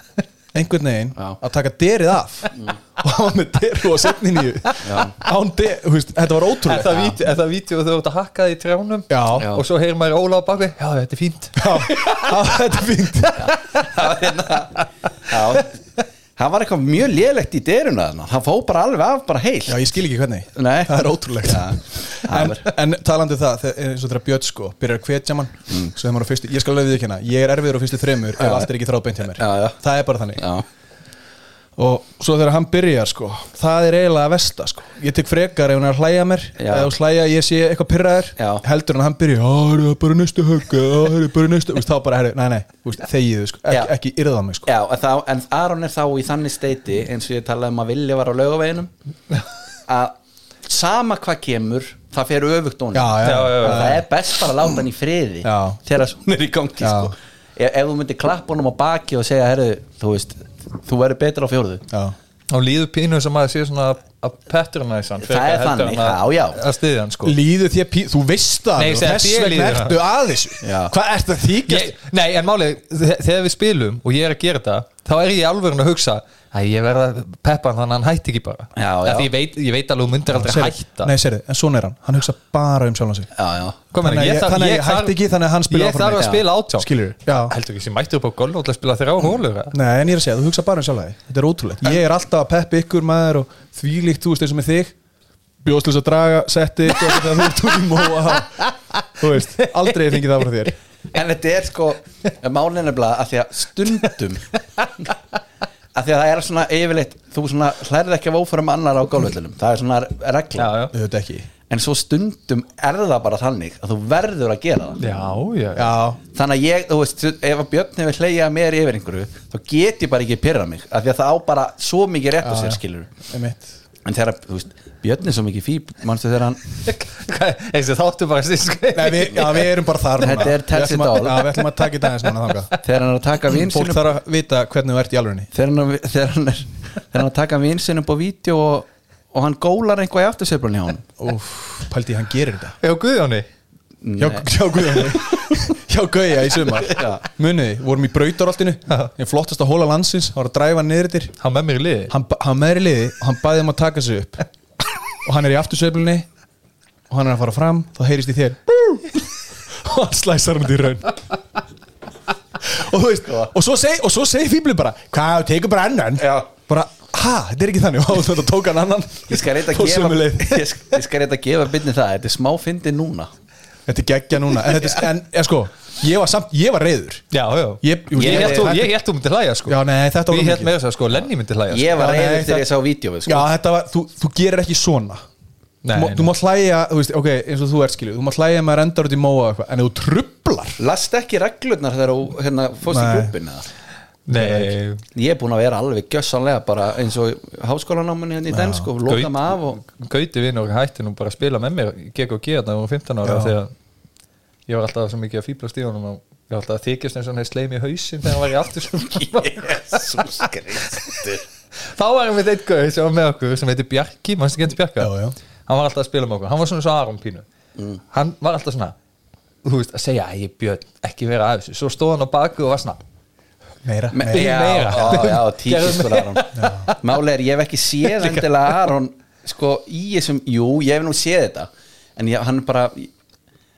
einhvern veginn Já. Mm. að taka derið af og hann var með derhúðu að setni nýju Án derið, þú veist, þetta var Er það ótrúlega vídeo- er það vídeo þau átt að hakka það í trjánum Já. og svo heyrir maður Óla á bakvið já þetta er fínt Já, já, þetta er fínt Já, það var eitthvað mjög lélegt í deruna þannig Það fóð bara alveg af, bara heil Já, ég skil ekki hvernig Nei. Það er ótrúlegt Já, það en, var- en talandi um það, þegar- eins og þeirra bjött sko Byrjar að hvetja mann Mm. Svo þegar maður á fyrstu, ég skal alveg viðkjanna Ég er erfiður á fyrstu þremur ef allt er ekki þráðbeint hjá mér Já, já. Það er bara þannig Já, og svo þegar hann byrjar sko það er eiginlega að vesta sko ég tek frekar ef hann er að hlæja mér Já. eða hlæja að ég sé eitthvað pyrraður Já. heldur en að hann byrja já, það er bara næstu högg já, það er bara næstu Vist, þá bara, herri, nei, nei, úst, þegiðu sko Já. ekki, ekki yrða mig sko Já en, þá, en Aron er þá í þannig steiti eins og ég talaði um að vilja var á laugaveginum að sama hvað kemur það fer öfugt honum Já, já, já, já. Og það er best bara að láta hann í friði Já. þegar svona er í gangi Já. sko. ef, ef þú myndir klappa honum á baki og segja herru, þú veist, þú verður betur á fjórðu já, og líður pínu sem maður sé svona að- að patronize hann Það er þannig, já, já. að stiðja hann sko líðu þér pí þú veist það Nei, ég og segi að þess þér vegna líður það. ertu að þessu Já. hvað ertu að þykjast ég, nei en málið þe- þegar við spilum og ég er að gera þetta þá er ég alveg að hugsa að ég verða að peppa hann þannig að hann hætti ekki bara Já, Af já. því ég veit, ég veit alveg að þú myndir aldrei Sérðu, hætta nei, sérðu, en svona er hann, hann hugsa bara um sjálfan sig Já, já Hvað meina, Þannig að ég- þarf- þannig að ég þarf- hætti ekki, þannig að hann spilar ég áfram þarf að með- spila átján Skilurðu? Já. heldur ekki sem mættur upp á golf og spila þrjá hólur eða? Nei, en ég er að segja, þú hugsa bara um sjálf þig Þetta er ótrúlegt Ég er alltaf að peppa ykkur maður og þvílíkt, þú veist, eins og með þig Bjóðslis að draga, setti og þetta þú ert út í móa Þú veist, aldrei ég fengið það frá þér En þetta er sko Málin er bara að því að stundum að því að það er svona yfirleitt þú svona hlærið ekki af ófærum annar á gólföllunum það er svona regla já já Þetta ekki en svo stundum er það bara þannig að þú verður að gera það já já, já. Já, þannig að ég, þú veist, ef að Björn hefur hleyjað mér yfir einhverju, þá get ég bara ekki pyrra mig, af því að það á bara svo mikið rétt á sér skilur, einmitt en þegar, þú veist Björn er svo mikið fíb, mannstu þegar hann eins og þáttu bara sko. sísk Nei, við, já, við erum bara þar núna. Þetta er Við ætlum að- telsidál. Já, við ætlum að taka í dagins núna þangað þegar hann er að taka vinn Fólk sínum þarf að vita hvernig þú ert í alvörinni þegar hann, þegar hann er þegar hann taka vinn sinn upp á vídeo og, og hann gólar einhvað í afturseflunni á hann Úf, pældi, hann gerir þetta já Guðjóni Já, já, guðjóni hjá Gauja í sumar Muniði, vorum í brautaroltinu Ég flottast að hóla landsins, var að dræfa niður yfir Hann með mér í liði hann, ba- hann meðri liði og hann bæði um að taka sig upp og hann er í aftursveiflunni og hann er að fara fram, þá heyrist í þér Bú! og hann slæsar hann út í raun og þú veist og svo seg- og svo segir fíblin bara hvað, tekur bara annan Já. bara, ha, þetta er ekki þannig og þetta tók hann annan Ég skal reynda að Og gefa sömu leið. ég, sk- ég skal reynda að gefa byrni það Þetta er smá fyndi núna þetta er geggja núna en, þetta, er- en ja, sko, ég var samt, ég var reyður Já, já Ég- jú, Ég ég- held þú- ég held þú myndi hlæja sko Já, nei, þetta var Við mikið. held með þess að sko Lenny myndi hlæja Ég var Já, nei, reyður þegar ég sá það- vídjóið já, sko. þetta var, þú, þú gerir ekki svona Nei, þú, má, nei. þú mátt hlæja, þú veist, ok, eins og þú ert skilju þú mátt hlæja með rendar út í móa og eitthvað en ef þú trublar Last ekki reglurnar þegar þú hérna, fórst í Nei. klubbin eða? Nei Ég er búin að vera alveg gjössanlega bara eins og háskólanáminni hérna í dansk og Gaut- loka mig af og Gauti vinn og hætti nú bara að spila með mér í GKG þarna voru 15 ára Já. hérna, þegar ég var alltaf svo mikið að fýblast í honum og ég var alltaf að þykjast eins og hann hefði sleim í hausinn þegar hann var í aftur Jesus Kristur þá var einmitt einn gauð sem var með okkur sem heitir Bjarki, mannstu ekki hendur Bjarka Já, já. hann var alltaf að spila með okkur, hann var svona svo Aron pínu hann var alltaf svona þú veist, að segja, æ, Björn, ekki vera að þessu svo stóð hann á baku og var svona meira, Me, Nei. já, Meira. já, já, Gerðu tíkistur Aron Máli er, ég hef ekki séð endilega Aron sko í þessum, jú, ég hef nú séð þetta en ég, hann bara